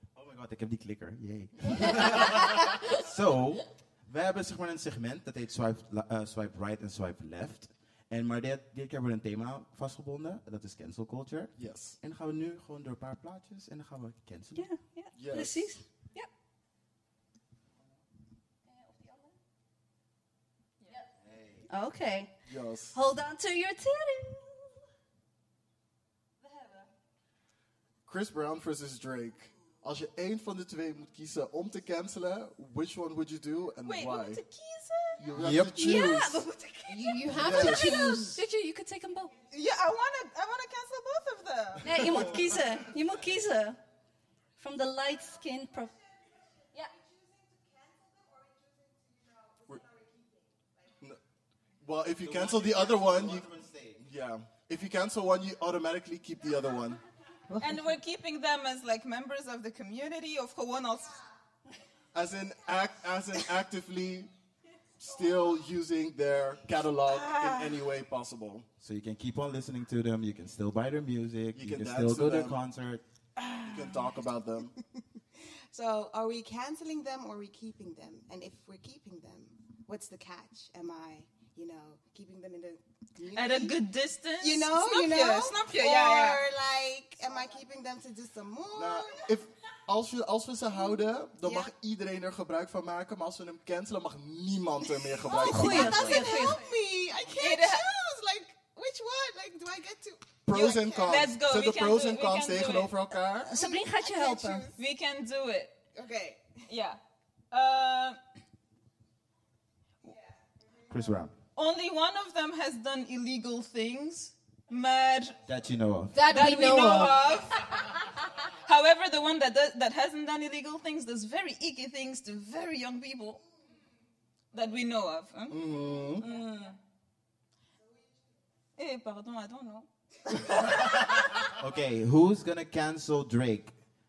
Oh my god, ik heb die klikker. Yay. so, we hebben zeg maar een segment dat heet swipe, la- eh, swipe right en swipe left. En maar dit, dit keer hebben we een thema vastgebonden. Dat is cancel culture. Yes. En dan gaan we nu gewoon door een paar plaatjes en dan gaan we cancelen. Ja, ja, Yes. precies. Ja. Oké. Yes. Hold on to your titty. Chris Brown versus Drake. Als je één van de twee moet kiezen om te cancelen, which one would you do and Wait, we why? moeten kiezen? You have Yep. to choose. You, you have to choose. Did you, you could take them both. Yeah, I wanna, I wanna cancel both of them. Nee, je moet kiezen. Je moet kiezen. From the light skin prof... Well, if you cancel the other one, you, yeah. If you cancel one, you automatically keep the other one. And we're keeping them as like members of the community of gewoon als... As in, act, as in actively still using their catalog in any way possible. So you can keep on listening to them. You can still buy their music. You You, can can dance to still go to them. concert. You can talk about them. So, are we canceling them or are we keeping them? And if we're keeping them, what's the catch? Am I, you know, keeping them in the At a good distance. you know, snap you know, Je, snap je? or Ja, ja. like, am I keeping them to do some more? Nou, if, als, we, als we ze houden, dan Ja. mag iedereen er gebruik van maken. Maar als we hem cancelen, mag niemand er meer Oh, gebruik van goeie. that maken. doesn't help me. I can't It ha- choose. Like, which one? Like, do I get to? Pros en cons. Let's go, Zet we de can pros do en it, we cons can do tegenover elkaar. Sabrine gaat je I can't helpen. choose. We can do it. Okay. Ja. Uh, Chris Brown. only one of them has done illegal things, maar That you know of. That, that we know of. However, the one that does, that hasn't done illegal things does very icky things to very young people that we know of. Huh? Mm. Eh, pardon, I don't know. Okay, who's gonna cancel Drake?